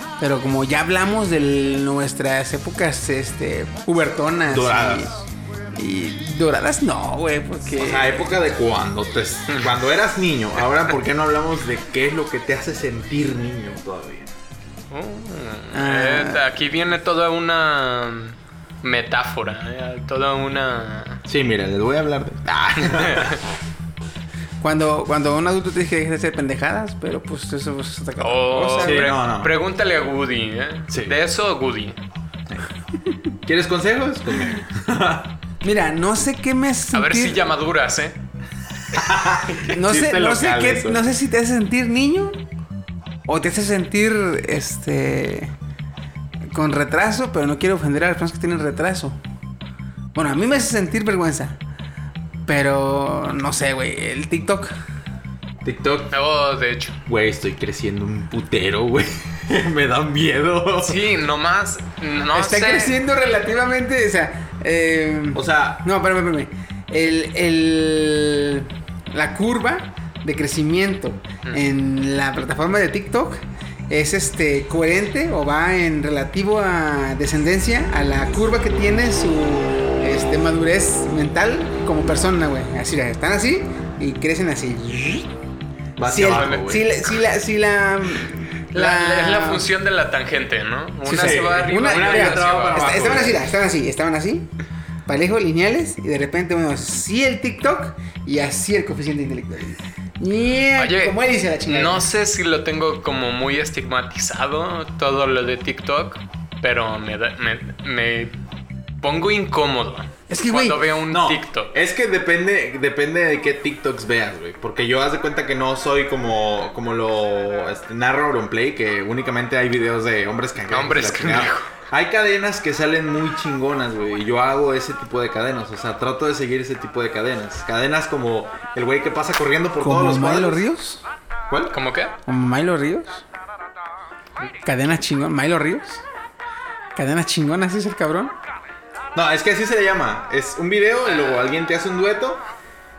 Pero como ya hablamos de nuestras épocas este, pubertonas. Doradas. Y, y doradas no, güey, porque... O sea, época de cuando te, cuando eras niño. Ahora, ¿por qué no hablamos de qué es lo que te hace sentir niño todavía? Mm, Ah. eh, aquí viene toda una metáfora, eh, toda una... Sí, mira, les voy a hablar de. Ah. cuando, cuando un adulto te dice que dejes de hacer pendejadas, pero pues eso es otra Oh, cosa. sí, pre- no, no. Pregúntale a Woody. eh. Sí. De eso, Woody. ¿Quieres consejos? Conmigo. Mira, no sé qué me hace A ver si sentir- ya maduras, ¿eh? No sé, Chiste no, sé local qué- eso. no sé si te hace sentir niño o te hace sentir este con retraso, pero no quiero ofender a las personas que tienen retraso. Bueno, a mí me hace sentir vergüenza. Pero no sé, güey, el TikTok. TikTok. Oh, de hecho. Güey, estoy creciendo un putero, güey. Me da miedo. Sí, nomás... No Está sé. Pues- creciendo relativamente, o sea, eh, O sea, no, espérame, espérame. El, el- la curva de crecimiento en la plataforma de TikTok es este coherente o va en relativo a descendencia a la curva que tiene su este, madurez mental como persona, güey. Así, mira, están así y crecen así. va Si, hacia el- abajo, güey. si la, si la, si la, La- la- es la función de la tangente, ¿no? Una sí. se va arriba una- y otra mira, hacia trabajo abajo. Est- abajo, estaban así, güey. estaban así, estaban así. Parejo, lineales, y de repente uno sí el TikTok y así el coeficiente intelectual. Yeah, Oye, como él dice la chingada. no sé si lo tengo como muy estigmatizado todo lo de TikTok, pero me, da- me, me pongo incómodo Es que, cuando güey, veo un No, TikTok. es que depende, depende de qué TikToks veas, güey. Porque yo haz de cuenta que no soy como, como lo este, narra Auronplay, que únicamente hay videos de hombres cangrejos. Hombres la chingada. cangrejos. Hay cadenas que salen muy chingonas, güey. Y yo hago ese tipo de cadenas. O sea, trato de seguir ese tipo de cadenas. Cadenas como el güey que pasa corriendo por todos ¿Como los Milo cuadros. Ríos? ¿Cuál? ¿Cómo qué? ¿Como Milo Ríos? Cadenas chingón, ¿Milo Ríos? Cadenas chingonas, ¿sí es el cabrón? No, es que así se le llama. Es un video y luego alguien te hace un dueto